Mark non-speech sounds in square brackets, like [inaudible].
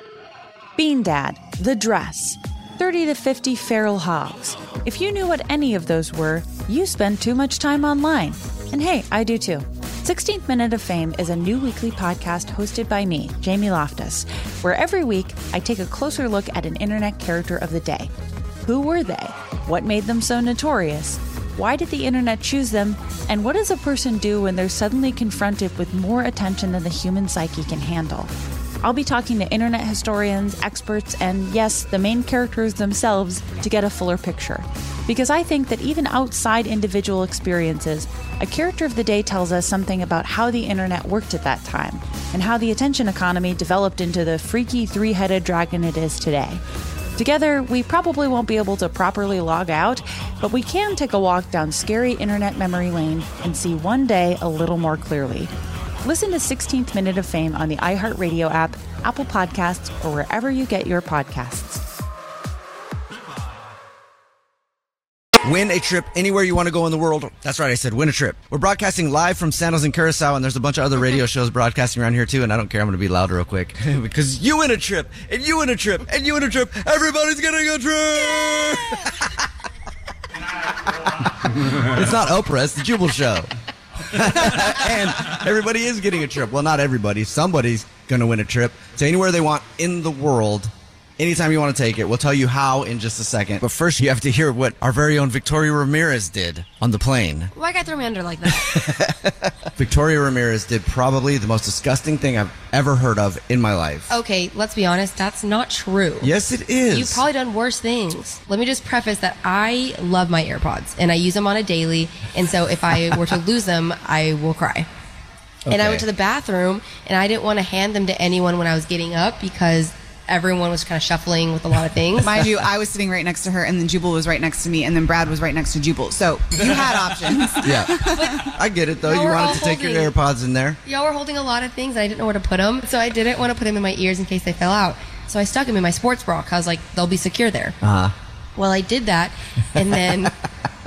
Bean Dad, The Dress, 30 to 50 Feral Hogs. If you knew what any of those were, you spend too much time online. And hey, I do too. 16th Minute of Fame is a new weekly podcast hosted by me, Jamie Loftus, where every week I take a closer look at an internet character of the day. Who were they? What made them so notorious? Why did the internet choose them? And what does a person do when they're suddenly confronted with more attention than the human psyche can handle? I'll be talking to internet historians, experts, and yes, the main characters themselves to get a fuller picture. Because I think that even outside individual experiences, a character of the day tells us something about how the internet worked at that time and how the attention economy developed into the freaky three headed dragon it is today. Together, we probably won't be able to properly log out, but we can take a walk down scary internet memory lane and see one day a little more clearly. Listen to 16th Minute of Fame on the iHeartRadio app, Apple Podcasts, or wherever you get your podcasts. Win a trip anywhere you want to go in the world. That's right, I said win a trip. We're broadcasting live from Sandals and Curacao, and there's a bunch of other radio shows broadcasting around here too. And I don't care, I'm going to be loud real quick [laughs] because you win a trip, and you win a trip, and you win a trip. Everybody's gonna go trip. it's not Oprah, it's the Jubal Show, and everybody is getting a trip. Well, not everybody. Somebody's going to win a trip to anywhere they want in the world. Anytime you want to take it, we'll tell you how in just a second. But first, you have to hear what our very own Victoria Ramirez did on the plane. Why guy throw me under like that? [laughs] Victoria Ramirez did probably the most disgusting thing I've ever heard of in my life. okay, let's be honest. That's not true. Yes, it is. You've probably done worse things. Let me just preface that I love my AirPods and I use them on a daily. And so if I were to lose them, I will cry. And I Okay. went to the bathroom and I didn't want to hand them to anyone when I was getting up because everyone was kind of shuffling with a lot of things. Mind you, I was sitting right next to her, and then Jubal was right next to me, and then Brad was right next to Jubal. So you had options. [laughs] Yeah. I get it, though. No, you we're all wanted to take your holding. AirPods in there. Y'all were holding a lot of things and I didn't know where to put them. So I didn't want to put them in my ears in case they fell out. So I stuck them in my sports bra 'cause I was like, they'll be secure there. Uh-huh. Well, I did that. And [laughs] then